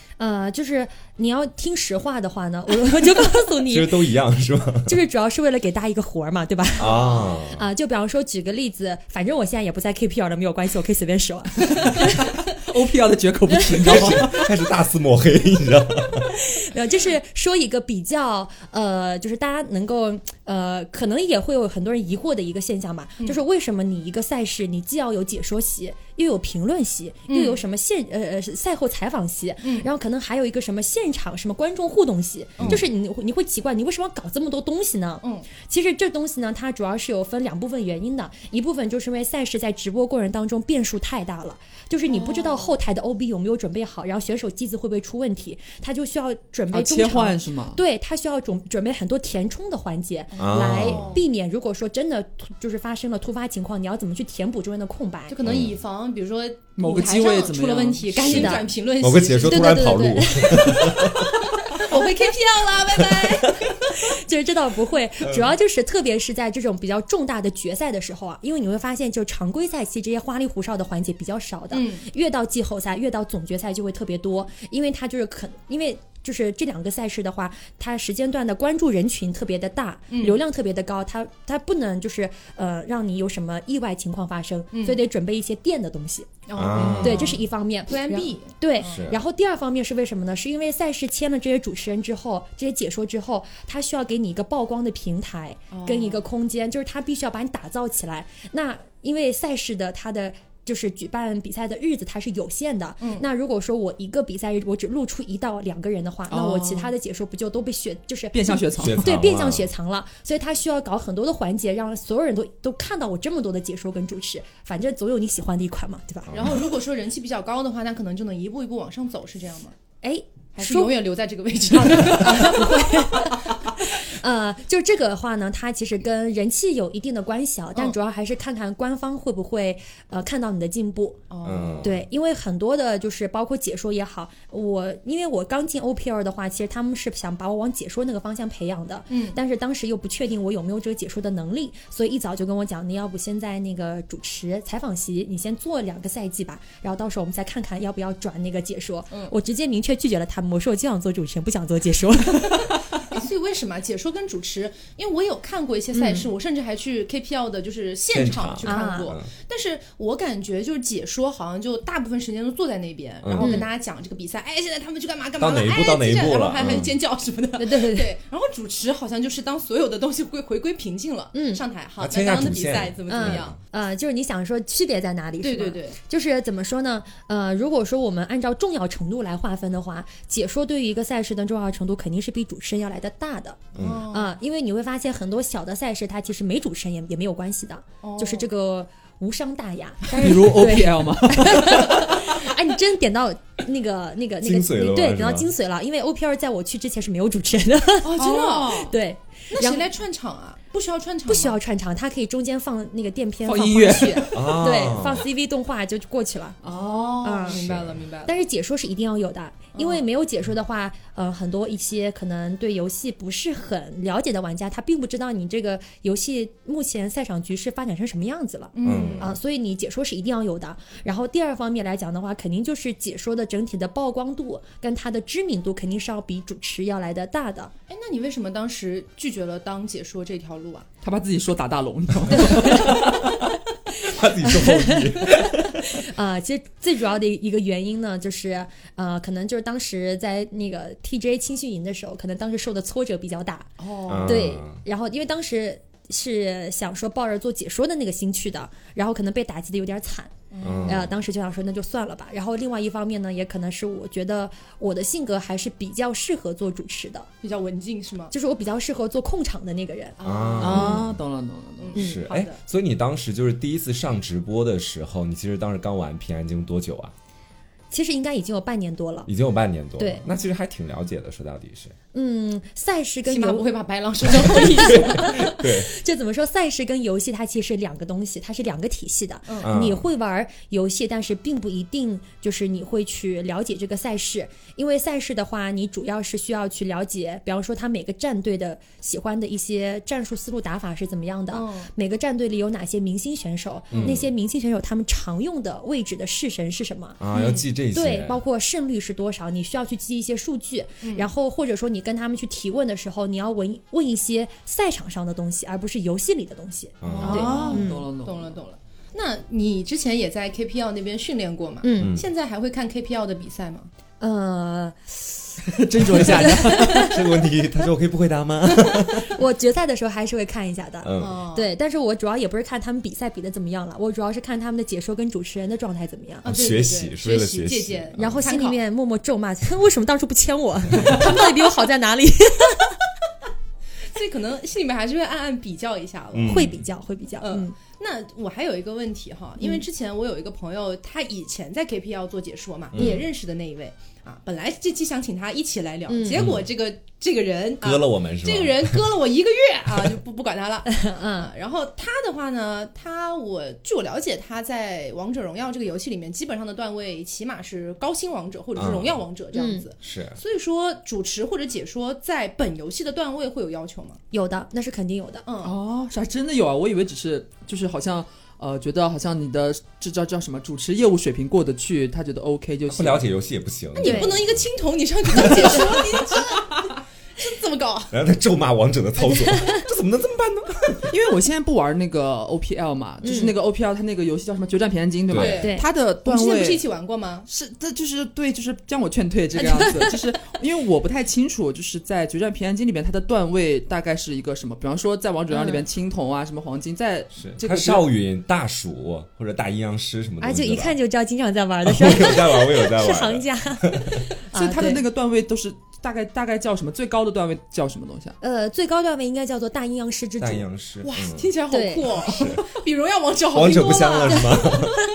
呃，就是你要听实话的话呢，我我就告诉其 你实，都一样是 吧？就是主要是为了给大家一个活儿嘛，对吧？啊，啊、就比方说举个例子，反正我现在也不在 KPL 了，没有关系，我可以随便说。 OPL 的绝口不提，你知道吗？开始大肆抹黑，你知道 吗？没有，呃就是说一个比较呃，就是大家能够呃，可能也会有很多人疑惑的一个现象吧，就是为什么你一个赛事，你既要有解说席，又有评论席，又有什么现呃呃赛后采访席，然后可能还有一个什么现场什么观众互动席，就是你你会奇怪，你为什么要搞这么多东西呢？嗯，其实这东西呢，它主要是有分两部分原因的，一部分就是因为赛事在直播过程当中变数太大了，就是你不知道后台的 OB 有没有准备好，然后选手机子会不会出问题，他就需要准备啊，中切场换是吗？对他需要准准备很多填充的环节，哦来避免如果说真的突就是发生了突发情况，你要怎么去填补中间的空白就？可能以防比如说某个舞台机位上怎么出了样问题，赶紧是的转评论区，某个解说突然跑路，我回 KPL 了，拜拜。就是这倒不会，主要就是特别是在这种比较重大的决赛的时候啊，因为你会发现，就常规赛期这些花里胡哨的环节比较少的，嗯越到季后赛，越到总决赛就会特别多，因为它就是肯因为。就是这两个赛事的话，它时间段的关注人群特别的大，流量特别的高，它它不能就是呃让你有什么意外情况发生，所以得准备一些垫的东西。哦啊对，这是一方面。 Plan 然 B 对是，然后第二方面是为什么呢？是因为赛事签了这些主持人之后，这些解说之后，他需要给你一个曝光的平台哦跟一个空间，就是他必须要把你打造起来。那因为赛事的它的。就是举办比赛的日子它是有限的。嗯那如果说我一个比赛日我只露出一到两个人的话，那我其他的解说不就都被雪就是嗯变相雪藏。雪藏对，变了相雪藏了，所以他需要搞很多的环节，让所有人都都看到我这么多的解说跟主持，反正总有你喜欢的一款嘛，嗯对吧？然后如果说人气比较高的话，那可能就能一步一步往上走，是这样 吗？哎，还是说永远留在这个位置？啊呃，就这个的话呢，它其实跟人气有一定的关系啊，但嗯主要还是看看官方会不会呃看到你的进步。哦嗯，对，因为很多的就是包括解说也好，我因为我刚进 OPL 的话，其实他们是想把我往解说那个方向培养的，嗯但是当时又不确定我有没有这个解说的能力，所以一早就跟我讲，你要不先在那个主持采访席，你先做两个赛季吧，然后到时候我们再看看要不要转那个解说。嗯我直接明确拒绝了他们，我说我就想做主持人，不想做解说。哎所以为什么解说跟主持？因为我有看过一些赛事，我甚至还去 KPL 的，就是现场去嗯现场看过。啊但是我感觉就是解说好像就大部分时间都坐在那边，嗯然后跟大家讲这个比赛，哎，现在他们去干嘛干嘛到了，哪一步哎，到哪一这个步然了后还还嗯尖叫什么的。 对对对。对，然后主持好像就是当所有的东西回回归平静了，嗯上台好，啊那签刚下刚的主比线嗯赛怎么怎么样？呃，就是你想说区别在哪里？对是吗对，对，就是怎么说呢？呃，如果说我们按照重要程度来划分的话，解说对于一个赛事的重要程度肯定是比主持人要来的大的嗯啊、哦因为你会发现很多小的赛事它其实没主持人也也没有关系的，哦就是这个无伤大 雅。但比是如对 OPL 嘛，哎，你真点到那个那个那个精髓了吧对，是点到吧精髓了，因为 OPL 在我去之前是没有主持人的，哦，真的哦， 对，那谁然后来串场啊？不需要串场吗，不需要串场，它可以中间放那个垫片，放放音乐花絮啊，对，放 CV 动画就过去了。哦，嗯明白了，明白了。但是解说是一定要有的，因为没有解说的话，呃，很多一些可能对游戏不是很了解的玩家，他并不知道你这个游戏目前赛场局势发展成什么样子了。 嗯啊，所以你解说是一定要有的。然后第二方面来讲的话，肯定就是解说的整体的曝光度跟它的知名度肯定是要比主持要来的大的。哎，那你为什么当时拒绝了当解说这条路啊？他把自己说打大龙，你知道吗？他自己说后羿，呃，其实最主要的一个原因呢，就是呃，可能就是当时在那个 TJ 青训营的时候，可能当时受的挫折比较大，哦，啊对，然后因为当时是想说抱着做解说的那个心去的，然后可能被打击的有点惨，嗯呃，当时就想说那就算了吧。然后另外一方面呢，也可能是我觉得我的性格还是比较适合做主持的，比较文静是吗？就是我比较适合做控场的那个人。啊哦啊，懂了懂了懂了。嗯是好哎的，所以你当时就是第一次上直播的时候，你其实当时刚玩平安京多久啊？其实应该已经有半年多了，已经有半年多了，对那其实还挺了解的，说到底是，嗯，赛事跟起码游不会把白狼说成后 羿。对，就怎么说，赛事跟游戏它其实是两个东西，它是两个体系的。嗯你会玩游戏，但是并不一定就是你会去了解这个赛事，因为赛事的话，你主要是需要去了解，比方说他每个战队的喜欢的一些战术思路打法是怎么样的，嗯每个战队里有哪些明星选手，那些明星选手他们常用的位置的式神是什么。啊，要记这些，对，包括胜率是多少，你需要去记一些数据，然后或者说你跟他们去提问的时候，你要问问一些赛场上的东西，而不是游戏里的东西。 啊，哦，懂了懂了了。懂了。那你之前也在 KPL 那边训练过吗？嗯现在还会看 KPL 的比赛吗？ 呃，斟酌一下，你看 这个问题，他说我可以不回答吗？我决赛的时候还是会看一下的。嗯，哦，对，但是我主要也不是看他们比赛比的怎么样了，我主要是看他们的解说跟主持人的状态怎么样，啊，对学对习对是为学了习学借习鉴，然后心参里考面默默咒骂， 为什么当初不签我？他们到底比我好在哪里？所以可能心里面还是会暗暗比较一下了。会比较，会比较，嗯嗯，那我还有一个问题哈，因为之前我有一个朋友，他以前在 KPL 做解说嘛，你也认识的那一位啊，本来这期想请他一起来聊，结果这个这个人啊割了我们是吧？这个人割了我一个月啊，就不不管他了。嗯，然后他的话呢，他我据我了解，他在王者荣耀这个游戏里面，基本上的段位起码是高星王者或者是荣耀王者这样子。是所以说，主持或者解说在本游戏的段位会有要求吗？有的，那是肯定有的。嗯，哦，啥真的有啊？我以为只是就是好像呃，觉得好像你的这叫叫什么主持业务水平过得去，他觉得 OK 就行。不了解游戏也不行，你对不能一个青铜你上去当解说，你这。这么搞？ 啊然后他咒骂王者的操 作，这怎么能这么办呢？因为我现在不玩那个 OPL 嘛，就是那个 OPL，它那个游戏叫什么《决战平安京》，对吧？对对它的我们段之前不是一位起啊玩过吗？是，它就是对，就是将我劝退 这个样子，就是因为我不太清楚，就是在《决战平安京》里面它的段位大概是一个什么？比方说在《王者荣耀》里面青铜啊，什么黄金，在是这他个少允、大暑或者大阴阳师什么的，而且一看就知道经常在玩的对是吧我嗯 有在玩，我有在玩，是行家，啊所以它的那个。个段位都是大概大概叫什么？最高的段位叫什么东西啊？呃，最高段位应该叫做大阴阳师之主大，阴阳师，哇，嗯听起来好酷哦，比荣耀王者好王听者多不香了了。是吗？